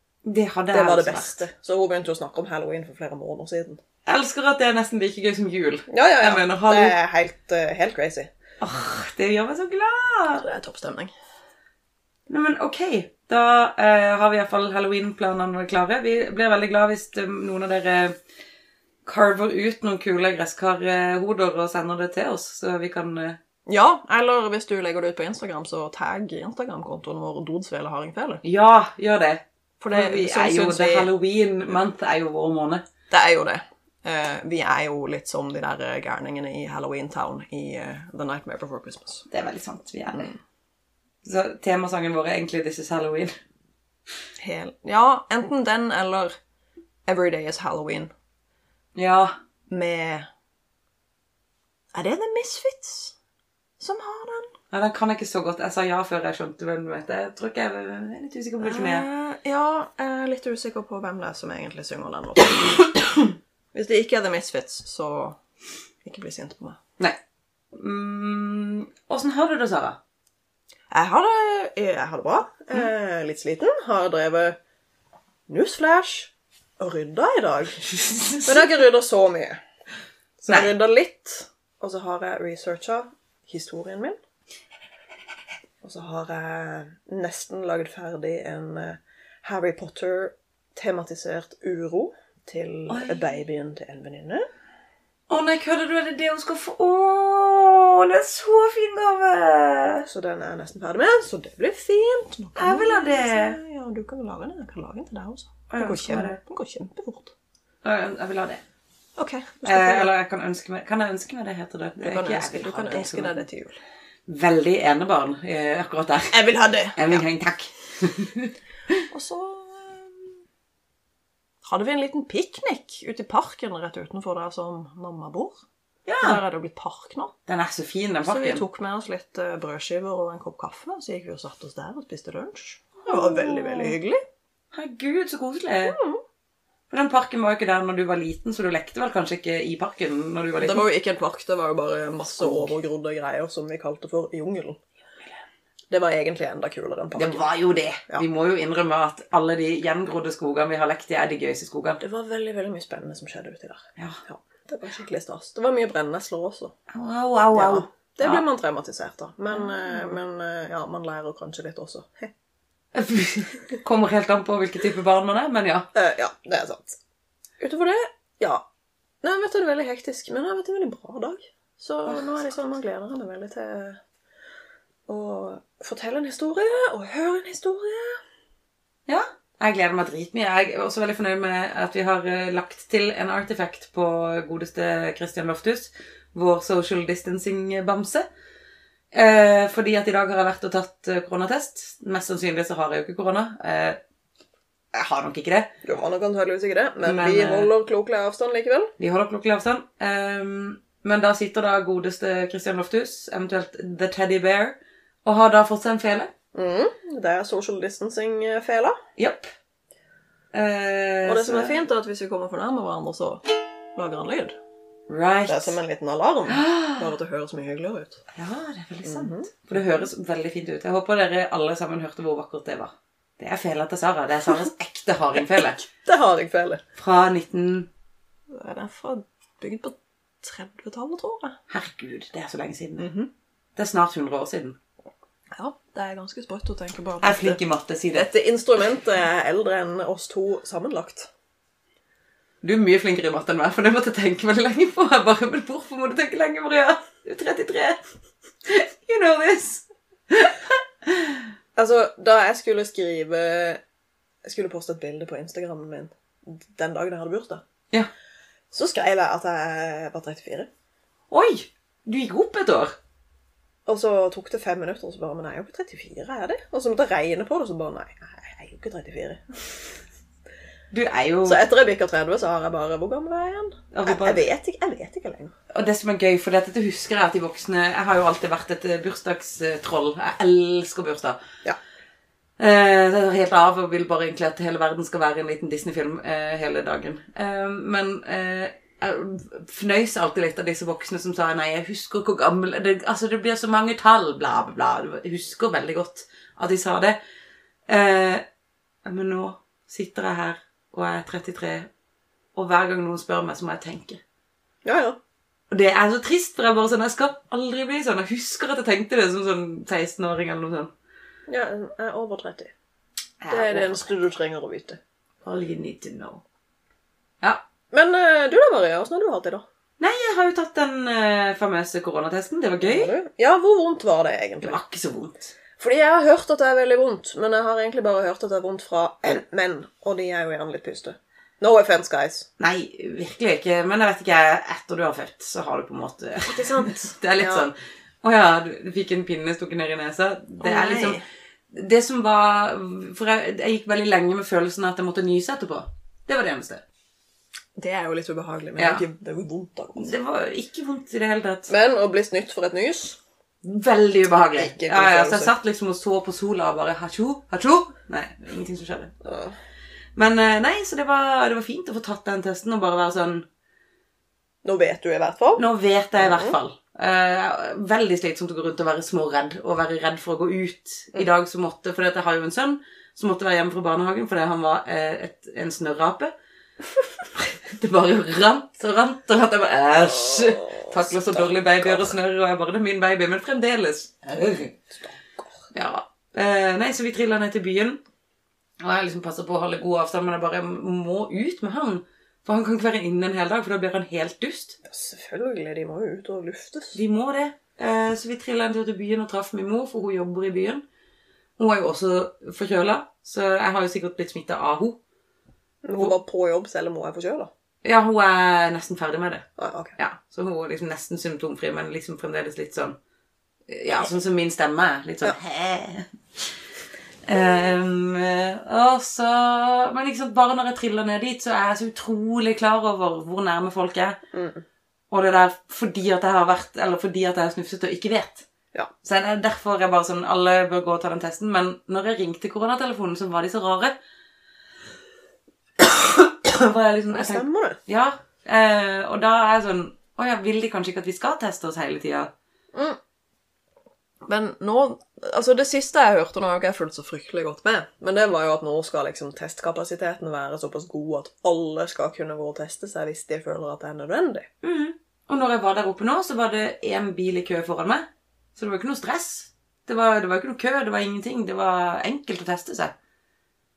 Det hadde Det jeg var det altså beste. Så hun begynte å snakke om halloween for flere måneder siden. vært. Jeg elsker at det er nesten like gøy som jul. Ja, ja, ja. Jeg mener, hallo. det er helt, eh, helt crazy. Åh, Det gjør meg så glad! Det er toppstemning. Nei, men ok. Da eh, har vi iallfall halloween-planene klare. Vi blir veldig glad hvis eh, noen av dere carver ut noen kule gresskarhoder og sender det til oss, så vi kan eh, Ja, eller hvis du legger det ut på Instagram, så tagg Instagram-kontoen vår Dodsvele Hardingfele. Ja, gjør det. For Det, det, vi sånn er jo, syns det vi- Halloween month er jo vår måned. Det er jo det. Eh, vi er jo litt som de der eh, gærningene i Halloween Town i eh, The Nightmare Before Christmas. Det er veldig sant. Vi er det. Mm. Så temasangen vår er egentlig This is Halloween. Hel... Ja, enten den eller Every Day is Halloween. Ja. med Er det The Misfits som har den? Nei, den kan jeg ikke så godt. Jeg sa ja før jeg skjønte hvem du vet. Jeg tror ikke jeg, jeg er litt usikker på hvilken det er. Eh, ja, jeg er litt usikker på hvem det er som egentlig synger den låten. Hvis det ikke er The Misfits, så ikke bli sint på meg. Nei. Mm, Åssen har du det, Sara? Jeg har det, jeg har det bra. Eh, litt sliten. Har drevet newsflash og rydda i dag. Men jeg har ikke rydda så mye. Så jeg Nei. rydda litt, og så har jeg researcha historien min. Og så har jeg nesten lagd ferdig en eh, Harry Potter-tematisert uro til Oi. babyen til en venninne. Å nei, kødder du? Er det det hun skal få? Å, det er så fin gave! Så den er jeg nesten ferdig med, så det blir fint. Nå kan Jeg vil ha du- det. Ja, du kan jo lage den. Jeg kan lage den til deg også. Å, Den jeg går, ønsker meg kjempe, det. den går kjempefort. Ja, Jeg jeg vil ha det. Ok. Du, Eh, skal få eller jeg kan ønske meg Kan jeg ønske meg det, heter det? den. du kan ønske, du kan ønske deg det til jul. Veldig enebarn eh, akkurat der. Jeg vil ha det! Jeg vil ha en takk. Og så eh, hadde vi en liten piknik ute i parken rett utenfor der som mamma bor. Og Der er det jo blitt park nå. Den er så fin, den Så vi pakken. tok med oss litt eh, brødskiver og en kopp kaffe, og så gikk vi og satte oss der og spiste lunsj. Det var veldig, veldig hyggelig. Herregud, så koselig. Mhm. For den parken var jo ikke der når du var liten, så du lekte vel kanskje ikke i parken når du var Det liten? var jo ikke en park, det var jo bare masse overgrodde greier som vi kalte for jungelen. Det var egentlig enda kulere enn Det parken. var jo det. Ja. Vi må jo innrømme at alle de gjengrodde skogene vi har lekt i, er de gøyeste skogene. Det var veldig veldig mye spennende som skjedde uti der. Ja. Ja, Det var skikkelig stas. Det var mye brennesler også. Au, au, au, au. Ja, det Ja. blir man traumatisert av. Men, eh, men eh, ja, man lærer kanskje litt også. Kommer helt an på hvilken type barn man er, men ja. Eh, ja, det er sant. Utover det, ja. Nei, jeg vet det er veldig hektisk, men jeg vet det er en veldig bra dag. Så nå er det sånn, man gleder jeg meg veldig til eh, å fortelle en historie, og høre en historie. Ja, jeg gleder meg dritmye. Jeg er også veldig fornøyd med at vi har eh, lagt til en artefakt på godeste Christian Loftus, vår social distancing-bamse. Eh, fordi at i dag har jeg vært og tatt eh, koronatest. Mest sannsynlig så har jeg jo ikke korona. Eh, jeg har nok ikke det. Du har nok antageligvis ikke det, men, Men, vi eh, holder klokelig avstand likevel. Vi holder klokkelig avstand. Ehm, men da sitter da godeste Christian Loftus, eventuelt The Teddy Bear, og har da fått seg en fele. Mm, det er social distancing-fela. Japp. Eh, Og det som så- er fint, er at hvis vi kommer for nærme hverandre, så lager han lyd. Right. Det er som en liten alarm. Ah, Bare at det høres mye hyggeligere ut. Ja, det er veldig sant. For det høres veldig fint ut. Jeg håper dere alle sammen hørte hvor vakkert det var. Det er fela til Sara. Det er Saras ekte hardingfele. Det har jeg fele. Fra 19... Den er fra bygd på 30-tallet, tror jeg. Herregud, det er så lenge siden. Mhm. Det er snart 100 år siden. Ja, det er ganske sprøtt å tenke på. at Jeg er dette- flink i matte, si det. Dette instrumentet er eldre enn oss to sammenlagt. Du er mye flinkere i matte enn meg, for det måtte jeg tenke veldig lenge på. Jeg bare, men hvorfor må du tenke lenge, Maria? Du er 33. You know this. Altså, da jeg skulle skrive Jeg skulle poste et bilde på Instagrammen min den dagen jeg hadde bursdag, Ja. så skrev jeg at jeg var 34. Oi, du gikk opp et år. Og så tok det fem minutter, og så bare Men jeg er jo ikke 34, er jeg det? Og så måtte jeg regne på det, og så bare Nei, jeg er jo ikke 34. Du er jo... Så etter jeg bikka 30, så har jeg bare Hvor gammel er jeg igjen? Ja, vi Jeg, bare- jeg vet ikke jeg vet ikke lenger. Og det som er gøy, for dette husker jeg at de voksne Jeg har jo alltid vært et eh, bursdagstroll. Jeg elsker bursdag. Ja. Eh, det er helt av og vil bare egentlig at hele verden skal være en liten Disney-film eh, hele dagen. Eh, men eh, jeg fnøys alltid litt av disse voksne som sa nei, jeg husker hvor gammel det, Altså, det blir så mange tall, bla, bla, bla. Jeg husker veldig godt at de sa det. Eh, men nå sitter jeg her, og jeg er 33, og hver gang noen spør meg, så må jeg tenke. Ja, ja. Og det er så trist, for jeg bare sånn, jeg skal aldri bli sånn. Jeg husker at jeg tenkte det som sånn 16-åring eller noe sånt. ja jeg er over 30. Det er det eneste du trenger å vite. All you need to know. Ja. Men eh, du da, Maria, åssen har du hatt det, da? Nei, jeg har jo tatt den eh, famøse koronatesten. Det var gøy. Har du? Ja, hvor vondt var det Det egentlig? var ikke så vondt. Fordi jeg har hørt at det er veldig vondt, men jeg har egentlig bare hørt at det er vondt fra menn, og de er jo gjerne litt puste. No offense, guys. Nei, virkelig ikke. Men jeg vet ikke, etter du har født, så har du på en måte... Ikke sant? Det er litt Ja. sånn, å ja, du du fikk en pinne, stukket ned i nesa. Det Å, er liksom... nei. Det som var... For jeg, jeg gikk veldig lenge med følelsen at jeg måtte nyse etterpå. Det var det eneste. Det er jo litt ubehagelig, men det Ja. er ikke- det er jo vondt. akkurat. Det var ikke vondt i det hele tatt. Men å bli snytt for et nys Veldig ubehagelig. Ikke god ja, ja, så jeg følelse. satt liksom og så på sola og bare hatsjo, hatsjo. Nei, det var ingenting som skjedde. Ja. Men eh, nei, så det var, det var fint å få tatt den testen og bare være sånn Nå vet du i hvert fall. Nå vet jeg i hvert fall. Eh, veldig slitsomt å gå rundt og være småredd og være redd for å gå ut. I dag så måtte For jeg har jo en sønn som måtte være hjemme fra barnehagen fordi han var eh, et, en snørrape. det bare rant og rant og rant. Jeg bare Æsj! Takler så dårlig babyer og snørr, og jeg bare Det er min baby, men fremdeles. Ja. Eh, nei, så vi trilla ned til byen. Og jeg liksom passer på å holde god avstand, men jeg bare må ut med han. For han kan ikke være inne en hel dag, for da blir han helt dust. Ja, Selvfølgelig, de må jo ut og luftes. De må det. Eh, så vi trilla en tur til byen og traff min mor, for hun jobber i byen. Hun er jo også forkjøla, så jeg har jo sikkert blitt smitta av henne. Men hun var på jobb selv om hun er forkjøla. Ja, hun er nesten ferdig med det. Ah, ok. Ja, Så hun er liksom nesten symptomfri, men liksom fremdeles litt sånn Ja, sånn som min stemme er. Litt sånn «Hæ?» Ehm, og så, Men liksom, bare når jeg triller ned dit, så er jeg så utrolig klar over hvor nærme folk er. Mm. Og det der fordi at jeg har vært Eller fordi at jeg har snufset og ikke vet. Ja. Så det er derfor jeg bare sånn Alle bør gå og ta den testen. Men når jeg ringte koronatelefonen, så var de så rare. var jeg liksom, Det jeg tenkte, stemmer, det. ja, eh, og da er jeg sånn Å ja, vil de kanskje ikke at vi skal teste oss hele tida? Mm. Men nå Altså, det siste jeg hørte, nå har jo ikke jeg fulgt så fryktelig godt med, men det var jo at nå skal liksom testkapasiteten være såpass god at alle skal kunne gå og teste seg hvis de føler at det er nødvendig. Mm. Og når jeg var der oppe nå, så var det én bil i kø foran meg. Så det var ikke noe stress. Det var, det var ikke noe kø, det var ingenting. Det var enkelt å teste seg.